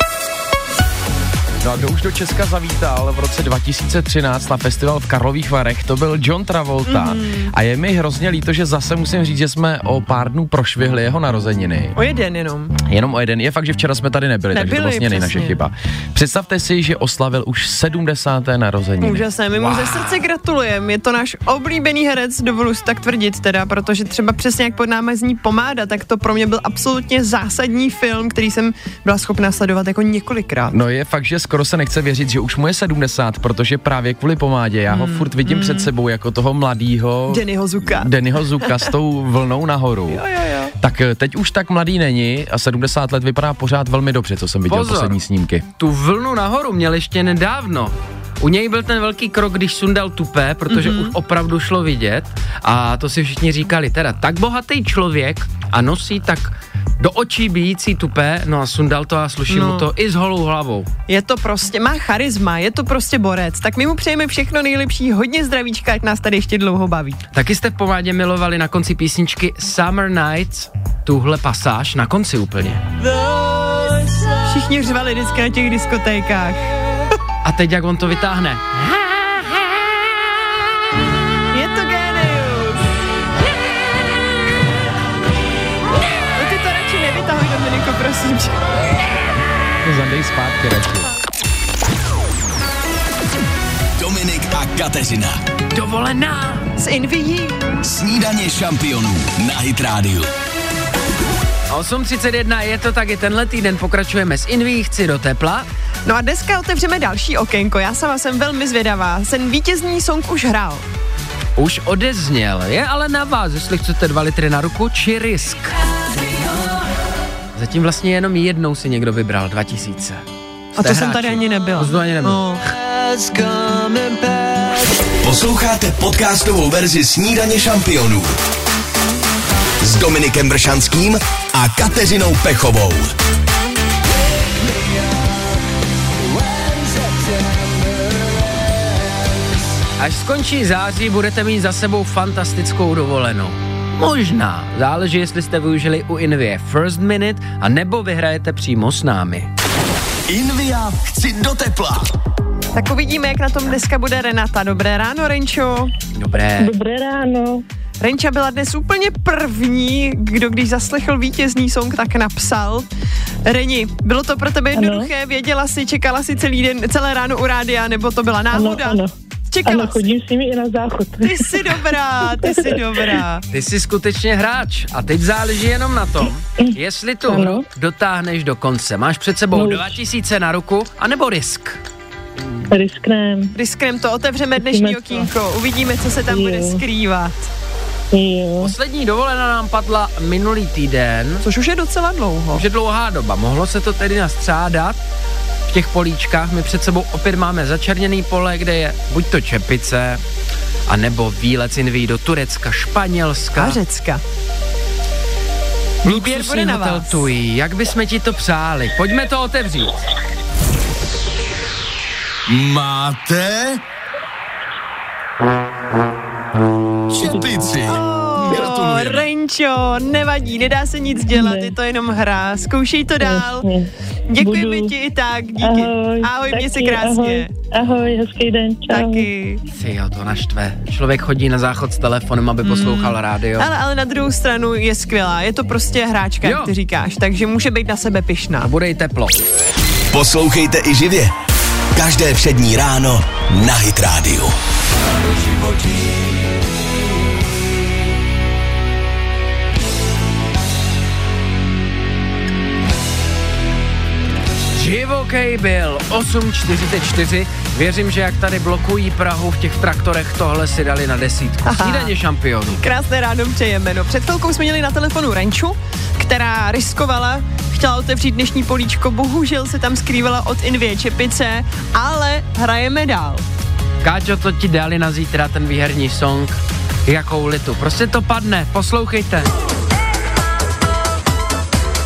No a kdo už do Česka zavítal v roce 2013 na festival v Karlových Varech, to byl John Travolta. Mm-hmm. A je mi hrozně líto, že zase musím říct, že jsme o pár dnů prošvihli jeho narozeniny. O jeden jenom. Jenom o jeden. Je fakt, že včera jsme tady nebyli, takže to Nebyli, vlastně není naše přesně. chyba. Představte si, že oslavil už 70. narozeniny. Úžasné, my mu ze srdce gratulujeme. Je to náš oblíbený herec, dovolu si tak tvrdit teda, protože třeba přesně jak pod námi zní pomáda, tak to pro mě byl absolutně zásadní film, který jsem byla schopná sledovat jako několikrát. No je fakt, že skoro se nechce věřit, že už mu je 70, protože právě kvůli pomádě já ho furt vidím před sebou jako toho mladýho Jennyho Zuka. Dennyho Zuka s tou vlnou nahoru. Jo, jo, jo. Tak eh, teď už tak mladý není a 70 let vypadá pořád velmi dobře, co jsem viděl Pozor. poslední snímky. Tu vlnu nahoru měl ještě nedávno. U něj byl ten velký krok, když sundal tupé, protože mm-hmm. už opravdu šlo vidět a to si všichni říkali, teda tak bohatý člověk a nosí tak do očí bijící tupé, no a sundal to a sluší no. mu No. to i s holou hlavou. Je to prostě, má charisma, je to prostě borec. Tak my mu přejeme všechno nejlepší, hodně zdravíčka, ať nás tady ještě dlouho baví. Taky jste v pomádě milovali na konci písničky Summer Nights, tuhle pasáž na konci úplně. Všichni řvali vždycky na těch diskotékách. A teď jak on to vytáhne? Je to genius. No ty to radši nevytahuj, Dominiko, prosím tě. Zadej zpátky radši. Dominik a Kateřina. Dovolená! S invidí. Snídaně šampionů na Hit Radio. 8.31 je to tak, i tenhle týden pokračujeme s Inví, chci do tepla. No a dneska otevřeme další okénko. Já sama jsem velmi zvědavá. Ten vítězný song už hrál. už odezněl. Je ale na vás, jestli chcete dva litry na ruku či risk. Zatím vlastně jenom jednou si někdo vybral 2000. A Jste to jsem tady hráči. ani nebyla. To jsi tu ani nebyla. No. Posloucháte podcastovou verzi Snídaně šampionů s Dominikem Bršanským a Kateřinou Pechovou. Až skončí září, budete mít za sebou fantastickou dovolenou. Možná. Záleží, jestli jste využili u Invie First Minute a nebo vyhrajete přímo s námi. Invia chci do tepla. Tak uvidíme, jak na tom dneska bude Renata. Dobré ráno, Renčo. Dobré. Dobré ráno. Renča byla dnes úplně první, kdo když zaslechl vítězný song, tak napsal. Reni, bylo to pro tebe jednoduché, ano. věděla jsi, čekala si celý den, celé ráno u rádia, nebo to byla náhoda? ano. Čekala jsi. s nimi i na záchod. Ty jsi dobrá, ty jsi dobrá. Ty jsi skutečně hráč a teď záleží jenom na tom, jestli tu hru dotáhneš do konce. Máš před sebou 2000 na ruku, anebo risk. Risknem. Riskrem to otevřeme dnešní Uvidíme, co. okýnko, uvidíme, co se tam bude Jo. skrývat. Jo. Poslední dovolená nám padla minulý týden, Což už je docela dlouho. což je dlouhá doba. Mohlo se to tedy nastřádat v těch políčkách. My před sebou opět máme začerněný pole, kde je buď to čepice, a nebo výlet z Inví do Turecka, Španělska, A Řecka. Výběr bude luxusní na hotel vás. Tui. Jak bychom ti to přáli? Pojďme to otevřít. Máte? Čepici. Oh, Renčo, nevadí, nedá se nic dělat, je to jenom hra. Zkoušej to dál. Děkujeme Budu. ti i tak, díky. Ahoj. ahoj taky, mě se krásně. Ahoj, ahoj, hezký den, čau. Taky. Ty jo, to naštve. Člověk chodí na záchod s telefonem, aby poslouchal rádio. Hmm. Ale, ale na druhou stranu je skvělá, je to prostě hráčka, Jo. jak ty říkáš, takže může být na sebe A pyšná. bude jí teplo. Poslouchejte i živě. Každé přední ráno na Hit Radio. Živokej byl 8.44. Věřím, že jak tady blokují Prahu v těch traktorech, tohle si dali na desítku. Aha. Snídaně šampionů. Krásné ráno přejeme. No, před chvilkou jsme měli na telefonu Renču, která riskovala, chtěla otevřít dnešní políčko, bohužel se tam skrývala od Invě Čepice, ale hrajeme dál. Káčo, to ti dali na zítra ten výherní song. Jakou litu. Prostě to padne, poslouchejte.